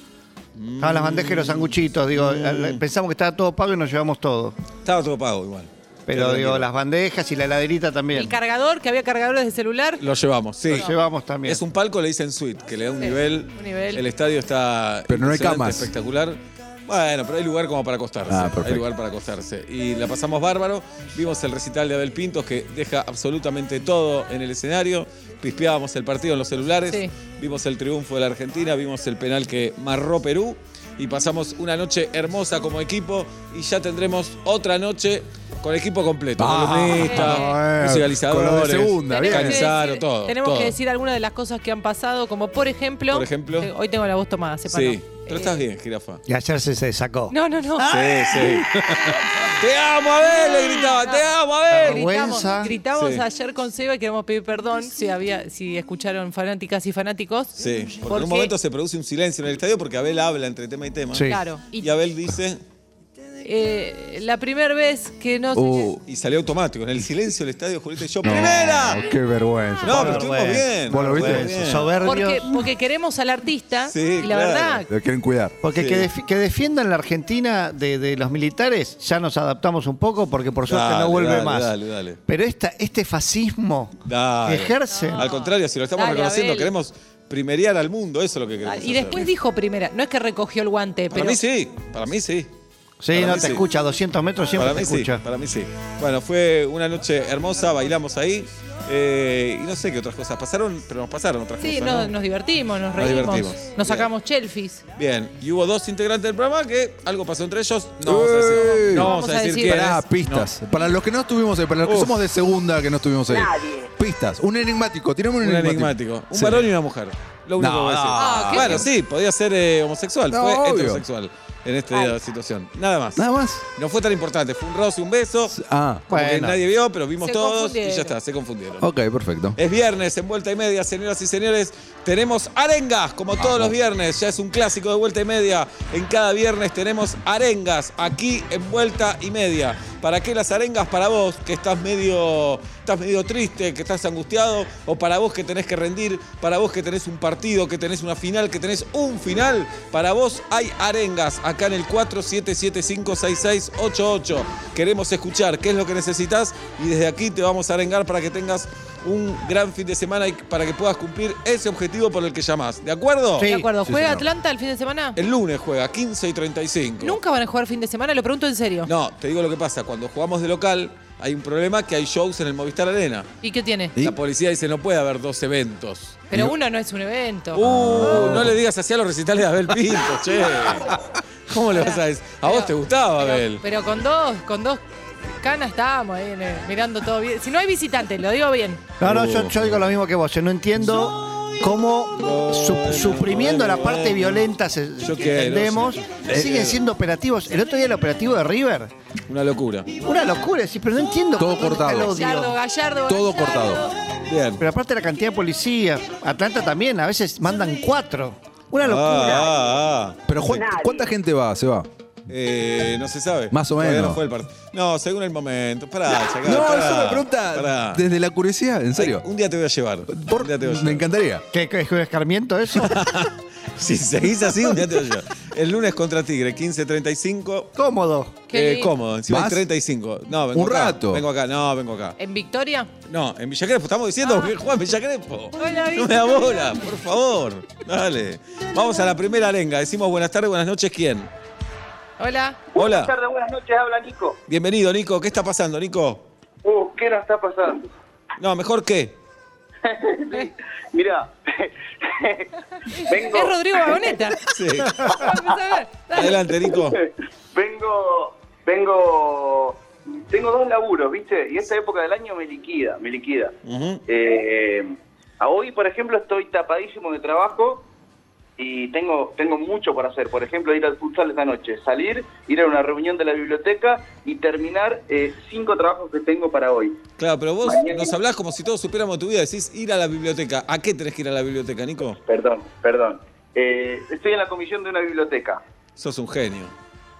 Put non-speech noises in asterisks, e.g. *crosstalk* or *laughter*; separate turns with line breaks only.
Estaban las bandejas y los sanguchitos, digo, al- pensamos que estaba todo pago y nos llevamos todo.
Estaba todo pago igual.
Pero
Pero
digo,
tranquilo.
las bandejas y la heladerita también.
El cargador, que había cargadores de celular.
Lo llevamos, sí.
Lo llevamos también.
Es un palco, le dicen suite, que le da un,
Sí,
nivel.
un nivel.
El estadio está
Pero no hay
impresionante,
camas.
espectacular. Bueno, pero hay lugar como para acostarse.
Ah, perfecto.
Hay lugar para acostarse. Y la pasamos bárbaro. Vimos el recital de Abel Pintos que deja absolutamente todo en el escenario. Pispeábamos el partido en los celulares.
Sí.
Vimos el triunfo de la Argentina. Vimos el penal que marró Perú. Y pasamos una noche hermosa como equipo. Y ya tendremos otra noche con equipo completo.
Ah,
Columnista,
eh,
musicalizadores.
con los de segunda, bien.
Canizaro,
decir,
todo.
tenemos
todo.
que decir algunas de las cosas que han pasado, como por ejemplo.
Por ejemplo.
Eh, hoy tengo la voz tomada, sepa.
Sí,
no.
pero
Eh,
estás bien,
*laughs*
jirafa.
Y ayer se, se sacó.
No, no, no.
Sí, sí. *laughs* ¡Te amo, Abel! Le gritaba, ¡te amo, Abel!
Gritamos,
vergüenza.
gritamos
Sí.
ayer con Seba y queremos pedir perdón si había, si escucharon fanáticas y fanáticos.
Sí, porque, en
Porque-
un momento se produce un silencio en el estadio porque Abel habla entre tema y tema.
Sí.
Claro. Y
Y Abel dice,
eh, la primera vez que no
Uh,
y salió automático, en el silencio del estadio, Julieta y yo, ¡primera!
qué vergüenza.
No, pero estuvimos
Vergüenza.
bien.
Vos lo viste.
estuvimos bien.
porque,
Soberbios.
porque queremos al artista
Sí,
y la
claro.
verdad
Lo quieren cuidar.
Porque
Sí.
que, defi- que defiendan la Argentina de, de los militares, ya nos adaptamos un poco porque por suerte
Dale,
no vuelve
dale,
más.
dale, dale.
Pero esta, este fascismo
Dale.
que ejerce.
Al contrario, si lo estamos
Dale,
reconociendo,
Abel.
queremos primerear al mundo, eso es lo que queremos.
ah, y
hacer.
después dijo primera, no es que recogió el guante,
Para
pero
mí sí, para mí sí.
Sí,
Para
no
mí
te
sí.
escucha, a 200 metros siempre
Para mí
te escucha.
sí, para mí sí. Bueno, fue una noche hermosa, bailamos ahí. eh, y no sé qué otras cosas pasaron, pero nos pasaron otras
sí,
cosas.
no-
¿no?
nos divertimos, nos reímos, nos,
divertimos. Bien.
sacamos chelfis.
Bien, y hubo dos integrantes del programa que algo pasó entre ellos. No vamos a decir,
¡Ey!
no vamos a decir quiénes.
Pará, pistas. Para los que no estuvimos ahí, para los que
Uf.
somos de segunda que no estuvimos ahí. Pistas. Un enigmático. Tirame un,
Un enigmático. Un
Sí.
varón y una mujer. Lo único
No,
que voy a decir.
no.
Ah, qué
bueno,
bien.
sí, podía ser eh, homosexual.
No,
fue
obvio.
heterosexual en esta situación. Nada más.
Nada más.
No fue tan importante. Fue un roce, un beso.
Ah,
Como que
Bueno.
nadie vio, pero vimos
Se
todos y
confundieron.
ya está, se confundieron.
ok, perfecto.
Es viernes en Vuelta y Media, señoras y señores. Tenemos arengas, como todos los viernes. Ya es un clásico de Vuelta y Media. En cada viernes tenemos arengas aquí en Vuelta y Media. ¿Para qué las arengas? Para vos, que estás medio, estás medio triste, que estás angustiado, o para vos que tenés que rendir, para vos que tenés un partido, que tenés una final, que tenés un final. Para vos hay arengas acá en el 47756688. Queremos escuchar qué es lo que necesitas y desde aquí te vamos a arengar para que tengas un gran fin de semana y para que puedas cumplir ese objetivo por el que llamás. ¿De acuerdo?
Sí.
¿De acuerdo?
sí,
¿Juega
señor.
Atlanta el fin de semana?
El lunes juega 15 y 35.
Nunca van a jugar fin de semana, lo pregunto en serio.
No, te digo lo que pasa. Cuando jugamos de local, hay un problema que hay shows en el Movistar Arena.
¿Y qué tiene?
¿Y?
La policía dice no puede haber dos eventos.
Ah.
Pero uno no es un evento.
*laughs*
Uh, no le digas así a los recitales de Abel Pinto, che. ¿Cómo le vas a decir? A vos
Pero-
te gustaba,
pero-
Abel.
Pero con dos, con dos canas estábamos ahí en el- mirando todo bien. Si no hay visitantes, lo digo bien.
No, no, yo, yo digo lo mismo que vos. Yo no entiendo cómo su-
Bueno,
suprimiendo la
bueno,
parte
bueno.
violenta se,
Yo
que
quiero,
entendemos,
sí.
siguen
Quiero.
siendo operativos. El otro día el operativo de River,
Una locura.
una locura, sí, pero no entiendo.
Todo
dónde está el
cortado.
odio.
Gallardo, Gallardo.
Todo
Gallardo.
cortado.
Bien.
Pero aparte la cantidad de policía, Atlanta también, a veces mandan cuatro. Una locura.
Ah, ah, ah.
Pero Juan, ¿cuánta gente va? Se va.
Eh, no se sabe.
Más o
Todavía
menos.
No, fue el part- no, según el momento. Pará, Chacal,
No,
pará,
eso me pregunta
pará.
desde la curiosidad, en serio.
Ay, Un día te voy a llevar.
Por-
Un día te voy a
me
llevar.
encantaría.
¿Qué, qué es un escarmiento eso?
*laughs*
Si seguís así, un día te voy a llevar. El lunes contra Tigre, 15.35.
Cómodo.
Qué
Eh,
lindo.
cómodo, encima hay
¿Vas?
35. No, vengo
Un
acá.
rato.
Vengo acá, no, vengo acá.
¿En Victoria?
No, en Villa Crespo, estamos diciendo que *laughs* Juan Villa Crespo.
Ah. Hola,
no me da bola, por favor. Dale. Vamos a la primera arenga. Decimos buenas tardes, buenas noches, ¿quién?
Hola.
Buenas
Hola.
tardes, buenas noches, habla Nico.
Bienvenido, Nico. ¿Qué está pasando, Nico?
Uh, ¿qué nos está pasando?
No, mejor qué.
Mira, *laughs* vengo,
Es Rodrigo Vagoneta.
*laughs*
Sí.
*laughs* Empezá a ver. Dale.
Adelante, Nico.
*laughs* vengo, vengo, tengo dos laburos, ¿viste? Y esta época del año me liquida, me liquida.
Ujú.
Eh, a hoy, por ejemplo, estoy tapadísimo de trabajo y tengo, tengo mucho por hacer. Por ejemplo, ir al futsal esta noche, salir, ir a una reunión de la biblioteca y terminar eh, cinco trabajos que tengo para hoy.
Claro, pero vos nos hablás como si todos supiéramos tu vida. Decís ir a la biblioteca. ¿A qué tenés que ir a la biblioteca, Nico?
Perdón, perdón. Eh, estoy en la comisión de una biblioteca.
Sos un genio.